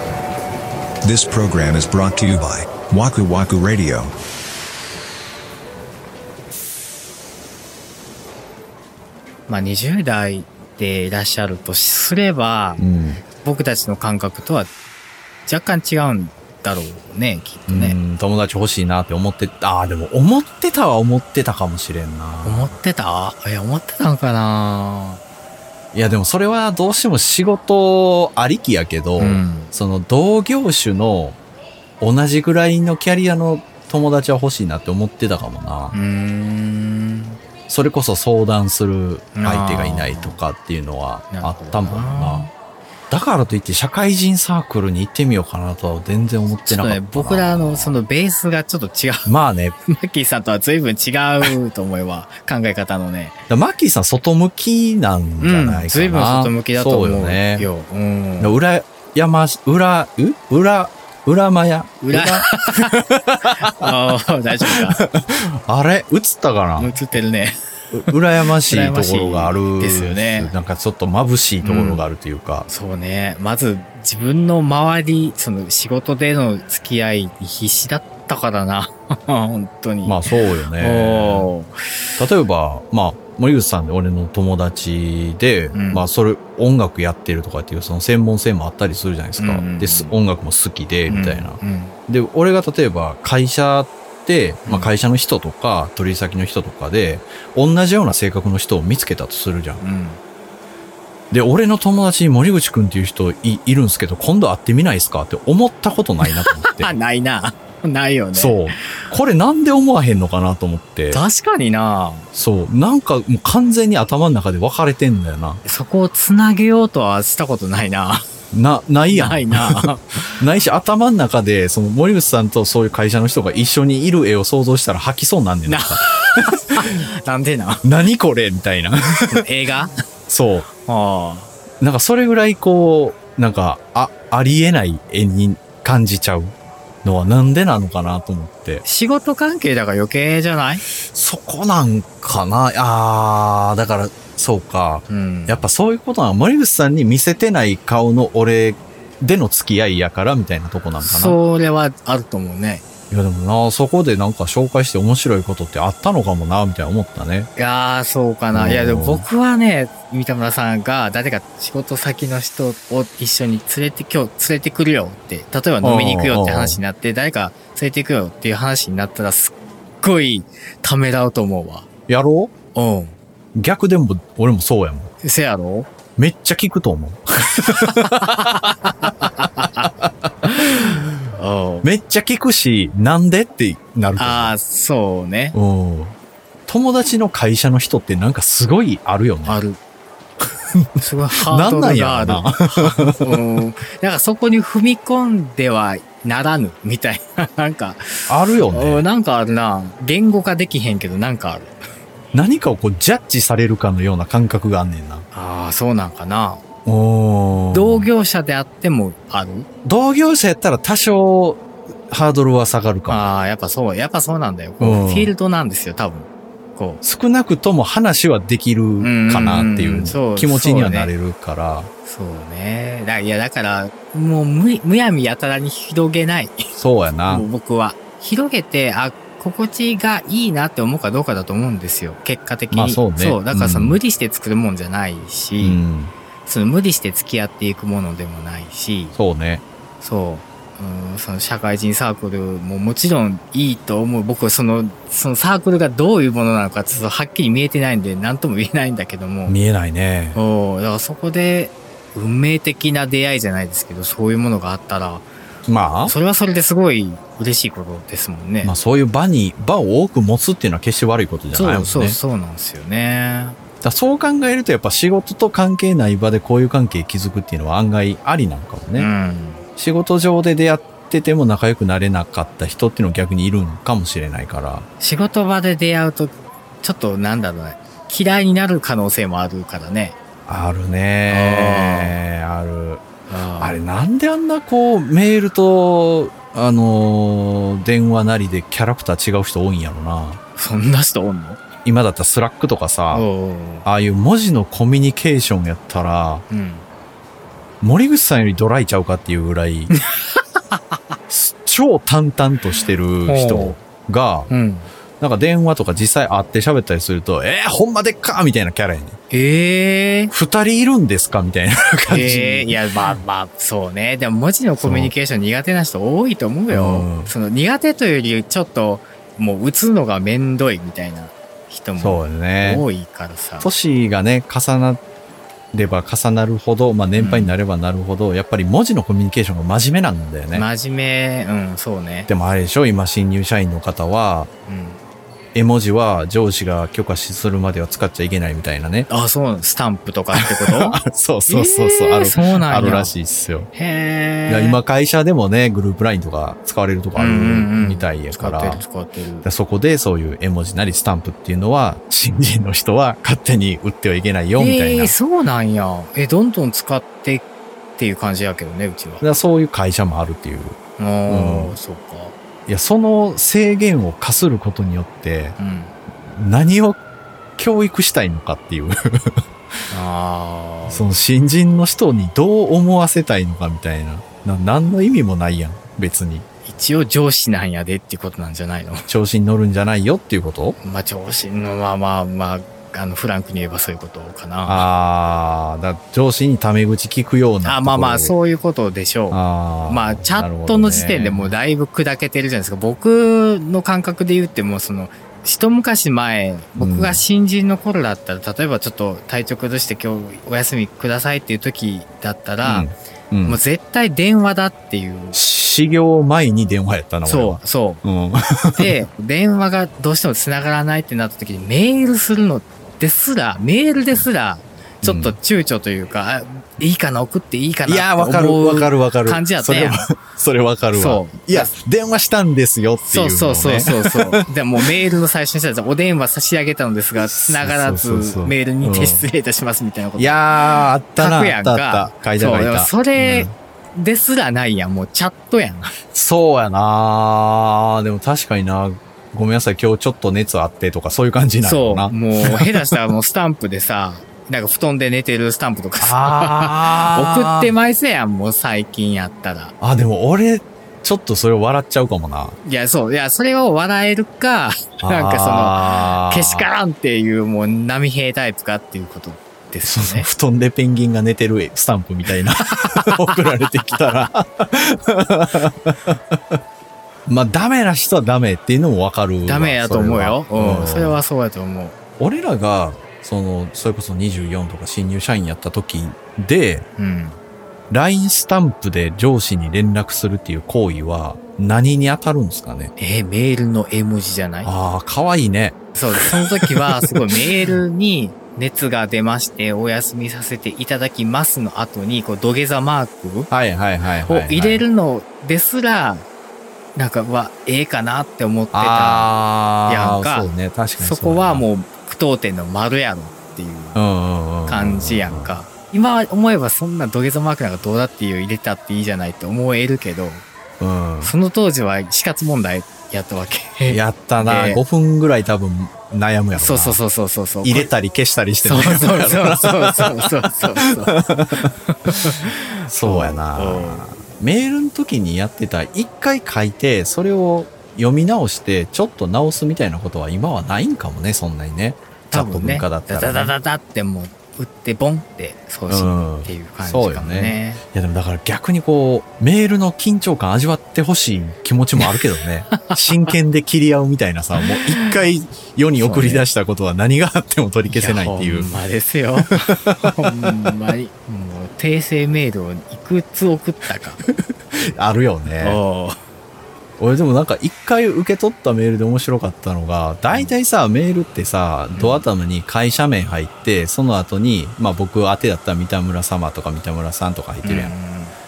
This program is brought to you by Waku Waku Radio. まあ、20代でいらっしゃるとすれば、僕たちの感覚とは若干違うんだろうね、きっとね。うん、友達欲しいなって思って、ああ、でも思ってたは思ってたかもしれんな。思ってたえ、思ってたんかないや、でもそれはどうしても仕事ありきやけど、うんその同業種の同じぐらいのキャリアの友達は欲しいなって思ってたかもな。うーん。それこそ相談する相手がいないとかっていうのはあったもんな。なるほどなだからといって社会人サークルに行ってみようかなとは全然思っちてょなっとかったねな。、僕らのそのベースがちょっと違う。まあね、マッキーさんとは随分違うと思え ば、考え方のね。だマッキーさん外向きなんじゃないかな。うん、随分外向きだと思うよ。そうよね。うん。裏山し、裏、う裏、裏間や。裏 あー大丈 夫か。あれ映ったかな映ってるね。う羨ましいところがあ羨る。ましいですよねなんかちょっと眩しいところがあるというか。そうね。まず自分の周り、その仕事での付き合いに必死だったからな。 本当に。まあそうよね。おー例えば、まあ、森口さんで俺の友達で、んまあそれ音楽やってるとかっていうその専門性もあったりするじゃないですか。うんです音楽も好きで、みたいな。うんうんで、俺が例えば会社で、まあ、会社の人とか取引先の人とかで、同じような性格の人を見つけたとするじゃん。うんで、俺の友達に森口くんっていう人いいるんすけど、今度会ってみないですかって思ったことないなと思っ あ、て。ないな。ないよね。そう。これなんで思わへんのかなと思って。確かにな。そう。なんかもう完全に頭の中で分かれてんだよな。そこをつなげようとはしたことないな。 な、ないやん。ないな。 ないし、頭の中で、その森口さんとそういう会社の人が一緒にいる絵を想像したら吐きそうになんねんなな。なんで な。何これみたいな。 映画そう。 あなんかそれぐらいこう、なんか、あ、ありえない絵に感じちゃうのはなんでなのかなと思って。仕事関係だから余計じゃないそこなんかなあー、だから、そうか。うん。やっぱそういうことなの。森口さんに見せてない顔の俺での付き合いやからみたいなとこなんかな。それはあると思うね。いやでもな、そこでなんか紹介して面白いことってあったのかもな、みたいな思ったね。いやー、そうかうな。んいや、でも僕はね、三田村さんが、誰か仕事先の人を一緒に連れて、今日連れてくるよって、例えば飲みに行くよって話になって、誰か連れて行くよっていう話になったら、すっごいためらうと思うわ。やろううん。逆でも、俺もそうやもん。せやろめっちゃ聞くと思う。うん。めっちゃ聞くし、なんでってなると思うああ、そうね。うん友達の会社の人ってなんかすごいあるよね。あ る。すごいハードルがある。なんなんやうん。なんかそこに踏み込んではならぬ、みたいな。なんか、あるようねん。なんかあるな。言語化できへんけど、なんかある。何かをこうジャッジされるかのような感覚があんねんな。ああ、そうなんかな。おー同業者であってもある同業者やったら多少ハードルは下がるかも。ああ、やっぱそう、やっぱそうなんだよ。こうんうフィールドなんですよ、多分。こ少なくとも話はできるかなっていうんうんううんそう気持ちにそはうねなれるから。う。そうね。だいや、だから、もうむ、むやみやたらに広げない。そうやなもう。僕は。広げて、あ、心地がいいなって思うかどうかだと思うんですよ。結果的に。まあそうねだからさ、うん無理して作るもんじゃないうし、ん。その無理して付き合っていくものでもないし、そうね。そう。うん、その社会人サークルももちろんいいと思う。僕はその、そのサークルがどういうものなのかちょっとはっきり見えてないんで何とも言えないんだけども。見えないね。おうだからそこで運命的な出会いじゃないですけど、そういうものがあったら、まあ、それはそれですごい嬉しいことですもんね。まあそういう場に、場を多く持つっていうのは決して悪いことじゃないもんね。そうそうそうなんですよね。だからそう考えるとやっぱ仕事と関係ない場でこういう関係築くっていうのは案外ありなのかもね、うん。仕事上で出会ってても仲良くなれなかった人っていうのは逆にいるのかもしれないから仕事場で出会うと、ちょっとなんだろうね。嫌いになる可能性もあるからね。あるねあるああれなんであんなこうメールとあのー電話なりでキャラクター違う人多いんやろなそんな人おんの今だったらスラックとかさおうおうおうああいう文字のコミュニケーションやったらうん。森口さんよりドライちゃうかっていうぐら い、す超淡々としてる人が、うん。なんか電話とか実際会って喋ったりすると、えー、ほんまでっかみたいなキャラやねん。ええ二人いるんですかみたいな 感じ。ええいや、まあまあ、そうね。でも文字のコミュニケーション苦手な人多いと思うよう。んその苦手というより、ちょっと、もう打つのがめんどいみたいな人もそう ね。多いからさ。年がね、重なれば重なるほど、まあ年配になればなるほど、やっぱり文字のコミュニケーションが真面目なんだよね。真面目、うん、そうね。でもあれでしょ今新入社員の方は、うん。絵文字は上司が許可するまでは使っちゃいけないみたいな ね。あ、そう、スタンプとかってことそう そうそうそう、えーあるそうなんやあるらしいっすよ。へえ。いや今会社でもね、グループラインとか使われるとかあるうんうんうんみたいやから、使ってる、使ってる。でそこでそういう絵文字なりスタンプっていうのは、新人の人は勝手に打ってはいけないよみたいな。えーだそうなんや。え、どんどん使ってっていう感じやけどね、うちはか。らそういう会社もあるっていう。おー、うんそうか。いや、その制限を課することによって、うん。何を教育したいのかっていう、ああ。 その新人の人にどう思わせたいのかみたいな。な何の意味もないやん、別に。一応上司なんやでっていうことなんじゃないの調子に乗るんじゃないよっていうことまあ上司の、まあまあまあ、あの、フランクに言えばそういうことかな。あああ、だ上司にタメ口聞くような。まあまあ、う。そういうことでしょう。あーまあ、チャットの時点でもうだいぶ砕けてるじゃないですか。僕の感覚で言っても、その、一昔前、僕が新人の頃だったら、例えばちょっと体調崩して今日お休みくださいっていう時だったら、、うんうんもう絶対電話だっていう。始業前に電話やったな、俺そは。う、そう。うん。 で、電話がどうしても繋がらないってなった時にメールするのですら、メールですら、ちょっと躊躇というか、あいいかな、送っていいかいや、なわってかる思わかうるわかる。感じやったそれやんは。、 それわかるわ。そいや、電話したんですよっていう、そうね。そうそうそうそう。 でもうメールの最初にしたら、お電話差し上げたのですが、そうそう繋そうがらずそうそうメールにて失礼いたしますみたいなこと。いやー、あったな、書くあやっんたかあった。書いた書そういでもた。それうんですらないやん、もうチャットやん。そうやなでも確かになごめんなさい、今日ちょっと熱あってとか、そういう感じなそのう。かな。もう下手したらもうスタンプでさ、なんか布団で寝てるスタンプとかさ、あ送ってま、まいせやん、もう最近やったら。あ、でも俺、ちょっとそれ笑っちゃうかもな。いや、そう。いや、それを笑えるか、なんかそかの、けしからんっていう、もう、波平タイプかっていうことですよね。布団でペンギンが寝てるスタンプみ たいな送られてきたら まあダメな人はダメっていうのもわかるわダメやと思うよ。それはうん。それはそうやと思う。俺らがそのそれこそ24とか新入社員やった時でうん。 LINE スタンプで上司に連絡するっていう行為は何に当たるんですかねえーメールの絵文字じゃないああ可愛いねそうです。その時は、すごいメールに熱が出まして、お休みさせていただきますの後に、こう、土下座マーはいはいはいクはをい、はい、入れるのですら、なんか、は、ええかなって思ってた。あやんあかそうね確かにそこはうもう、句読点の丸やろっていう。だなうんうんうん感じやんか。今思えばそんな土下座マークなんかどうだっていう入れたっていいじゃないって思えるけど、うんその当時は死活問題やったわけ。やったな。で5分ぐらい多分悩むやろな。そうそうそうそうそうそう。入れたり消したりしてそうそう悩むやろそうそうそうそうそうそう。そうやうんな。メールの時にやってた、一回書いて、それを読み直して、ちょっと直すみたいなことは今はないんかもね、そんなにね。チャ多ット分文ね、化だダっダたら、ダね。ダダってもう打ってボンって送信うん。っていいう感じそうよかもねね。やでもだから逆にこう、メールの緊張感味わってほしい気持ちもあるけどね。真剣で切り合うみたいなさ、もう一回世に送り出したことは何があっても取り消せないっていう。やほんまですよ。 ほんまに。もう訂正メールをいくつ送ったか。あるよね。 おう俺でもなんか一回受け取ったメールで面白かったのが、大体さ、メールってさ、ドアタムに会社名入って、その後に、まあ僕宛てだったら三田村様とか三田村さんとか入ってるやん。